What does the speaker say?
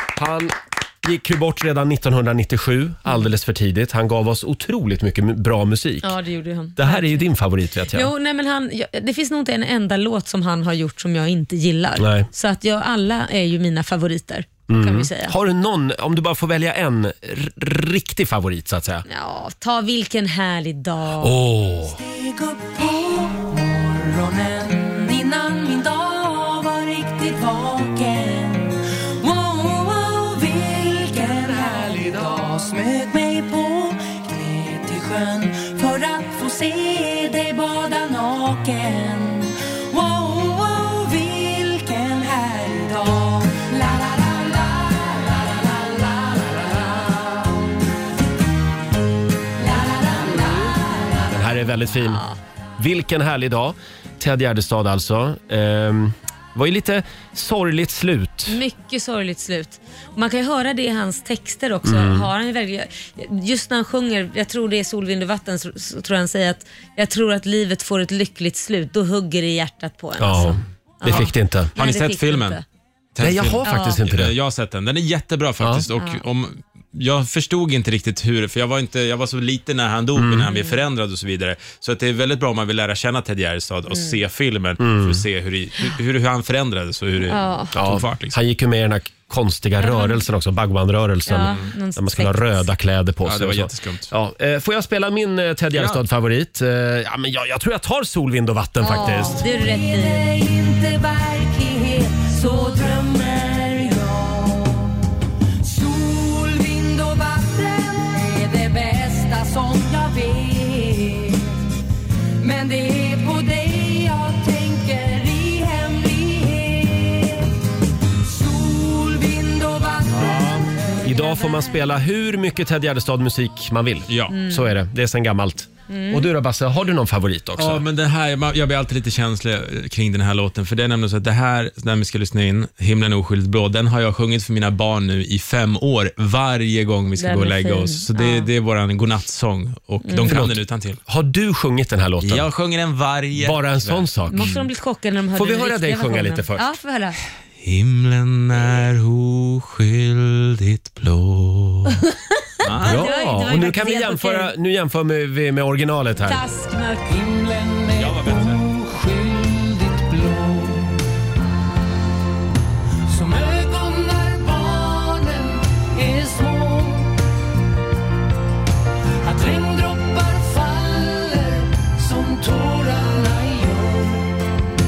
Han gick ju bort redan 1997, alldeles för tidigt. Han gav oss otroligt mycket mu- bra musik. Ja, det gjorde han. Det här är ju din favorit vet jag. Jo, nej, men han, jag- det finns nog inte en enda låt som han har gjort som jag inte gillar. Nej. Så att jag, alla är ju mina favoriter, kan Mm. vi säga. Har du någon, om du bara får välja en, r- riktig favorit så att säga? Ja, ta vilken härlig dag. Åh. Steg upp på morgonen innan min dag var riktigt vaken. Wow, wow, vilken härlig dag. Smög mig på knä till sjön för att få se dig bada naken. Wow, wow, vilken härlig dag. La, la, la, la, la, la, la, la, la. Den här är väldigt fin. Vilken härlig dag. Ted Gärdestad alltså. Ehm, Det var ju lite sorgligt slut. Mycket sorgligt slut. Och man kan ju höra det i hans texter också. Mm. Har han ju väldigt, just när han sjunger, jag tror det är Sol, vind och vatten, så, så tror jag han säger att jag tror att livet får ett lyckligt slut. Då hugger det i hjärtat på en. Ja, det Alltså. Ja. fick det inte. Har ni Nej, det sett fick det filmen? inte. Sett Nej, jag filmen? har faktiskt inte det. Eh, Jag har sett den. Den är jättebra faktiskt. Ja. Och Ja. om, jag förstod inte riktigt hur, för jag var, inte, jag var så liten när han dog, Mm. när han blev förändrad och så vidare. Så att det är väldigt bra om man vill lära känna Ted Gärdestad och Mm. se filmen för att se hur, det- hur, hur han förändrades och hur det Ja. tog fart. Liksom. Han gick ju med i den här konstiga Ja, han- rörelsen också, Bhagwan-rörelsen. Ja, någon där man skulle ha sekt. röda kläder på Ja, sig. det var och så. jätteskumt. Ja, eh, får jag spela min eh, Ted Gärdestad-favorit? Eh, ja, men jag, jag tror jag tar Sol, vind och vatten faktiskt. Det är du rätt i. inte verklighet, så drömmer jag. Sol, vind och vatten är det bästa som jag vet. Men det är på dig jag tänker i hemlighet. Sol, vind och vatten. Idag får man spela hur mycket Ted Gärdestad-musik man vill. Ja. Mm. Så är det. Det är sen gammalt. Mm. Och du då Basse, har du någon favorit också? Ja, men det här, man- jag blir alltid lite känslig eh, kring den här låten, för det är nämligen så att det här, när vi ska lyssna in, Himlen är oskyldigt blå, den har jag sjungit för mina barn nu i fem år, varje gång vi ska Den gå och är lägga fin. oss. Så det, Ja. det är vår godnattsång och Mm. de kan Förlåt. den utan till. Har du sjungit den här låten? Jag sjunger den varje Bara en sån kväll. sak? Mm. Måste de bli chockade när de hör Får vi den höra riktiga dig sjunga versionen? lite först? Ja, får vi höra. Himlen är oskyldigt blå. Det var- det var Ja, och nu faktiskt kan vi helt jämföra, nu jämför med- vi med originalet här. Taskmörk. Himlen är oskyldigt blå Som ögon när barnen är små Att regndroppar faller som tårarna gör